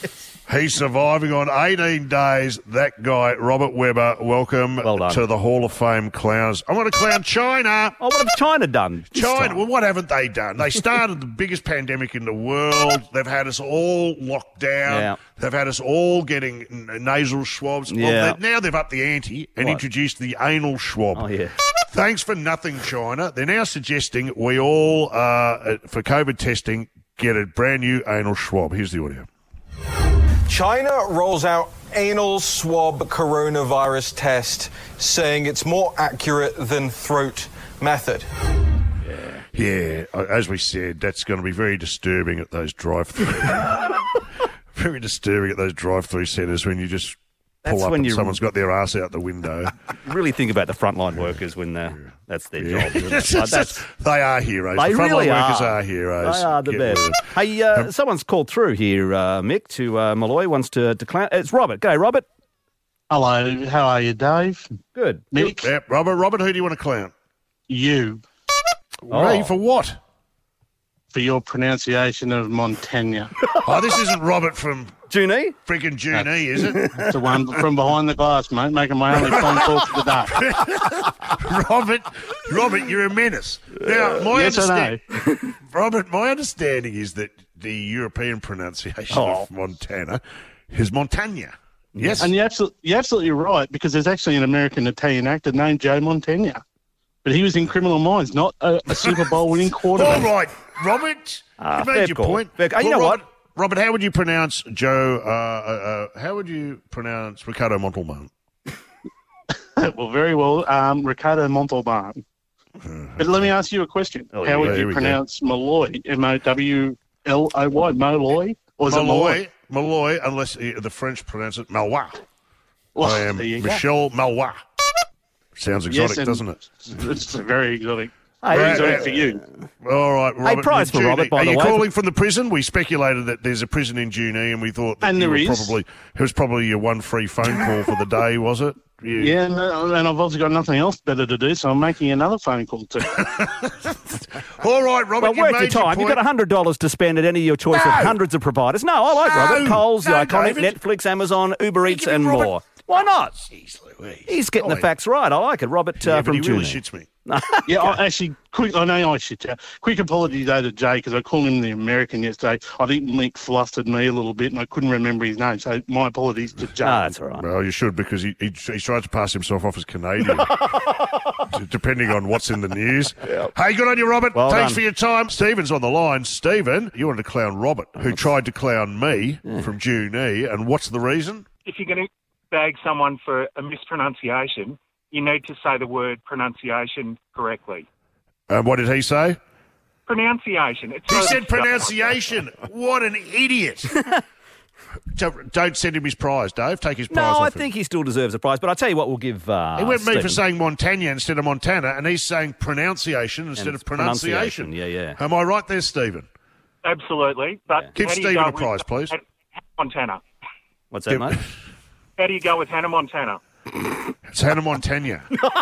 He's surviving on 18 days. That guy, Robert Webber, welcome Well done. to the Hall of Fame clowns. I want to clown China. oh, what have China done? this China, time? well, what haven't they done? They started the biggest pandemic in the world. They've had us all locked down. Yeah. They've had us all getting n- nasal swabs. Yeah. Well, they- now they've upped the ante and What? introduced the anal swab. Oh yeah. Thanks for nothing, China. They're now suggesting we all, uh, uh, for COVID testing, get a brand new anal swab. Here's the audio. China rolls out anal swab coronavirus test, saying it's more accurate than throat method. Yeah, uh, as we said, that's going to be very disturbing at those drive-through. very disturbing at those drive-through centres when you just pull That's up when and you- someone's got their ass out the window. Really think about the frontline workers when uh, that's their job. isn't it? It's Like, just- that's- they are heroes. They the frontline really workers are. are heroes. They are the Get best. rid of- Hey, uh, someone's called through here, uh, Mick, to uh, Malloy wants to, to clown. It's Robert. G'day, Robert. Hello, how are you, Dave? Good. Nick, Yeah, Robert, Robert, who do you want to clown? you Oh. Ray, for what? for your pronunciation of Montagna, Oh, this isn't Robert from Junie? freaking June E, is it? the one from behind the glass, mate, making my only phone call for the day. Robert, Robert, you're a menace. Now, my Yes, I understanding, Robert, my understanding is that the European pronunciation of Montana is Montagna. Yes, And you're absolutely, you're absolutely right because there's actually an American Italian actor named Joe Montagna. But he was in criminal minds, not uh, a, a Super Bowl winning All quarterback. right, Robert. Ah, you fair made your call. point. Fair- uh, you know Robert, what? Robert, how would you pronounce Joe? Uh, uh, uh, how would you pronounce Ricardo Montalban? well, very well. Um, Ricardo Montalban. but let me ask you a question. Oh, How yeah, would here you we go. pronounce Malloy? M O W L O Y. Molloy? Or is it Malloy? Malloy, Malloy, unless uh, the French pronounce it Malwa. Oh, Well, I am there you go. Michelle Malwa. Sounds exotic, and- doesn't it? It's very exotic. Hey, Very Right. exotic for you. All right, Robert. you're prize for Junee. Robert, by Are the you way. calling from the prison? We speculated that there's a prison in Junee, and we thought that And you there were is. probably it was probably your one free phone call for the day, was it? You- Yeah, and, uh, and I've also got nothing else better to do, so I'm making another phone call too. All right, Robert. well, you worth your made time. You've point. got $100 to spend at any of your choice of hundreds of providers. No, I like Robert. No, Coles, no, the iconic David. Netflix, Amazon, Uber Eats, giving and Robert- more. Why not? Jeez Louise. He's getting the Golly. facts right. I like it. Robert uh, Yeah, but from he really Junee. shits me. yeah, I, actually, quick, I know I should. Uh, quick apology though to Jay because I called him the American yesterday. I think Link flustered me a little bit, and I couldn't remember his name. So my apologies to Jay. No, it's all right. Well, you should because he, he he's tried to pass himself off as Canadian, d- depending on what's in the news. Hey, good on you, Robert. Well Thanks done. for your time. Stephen's on the line. Stephen, you wanted to clown Robert, who tried to clown me from Junee, and what's the reason? if you're going to bag someone for a mispronunciation, you need to say the word pronunciation correctly. And what did he say? Pronunciation. It's He not- said pronunciation. What an idiot! don't, don't send him his prize, Dave. Take his prize. No, off I him. think he still deserves a prize, but I'll tell you what, we'll give. Uh, He went me for Stephen- saying Montagna instead of Montana, and he's saying pronunciation instead And of pronunciation. pronunciation, yeah, yeah. Am I right there, Stephen? Absolutely. But Give how do you Stephen go a with prize, please. Hannah Montana. What's that, mate? How do you go with Hannah Montana? It's Hannah Montagna.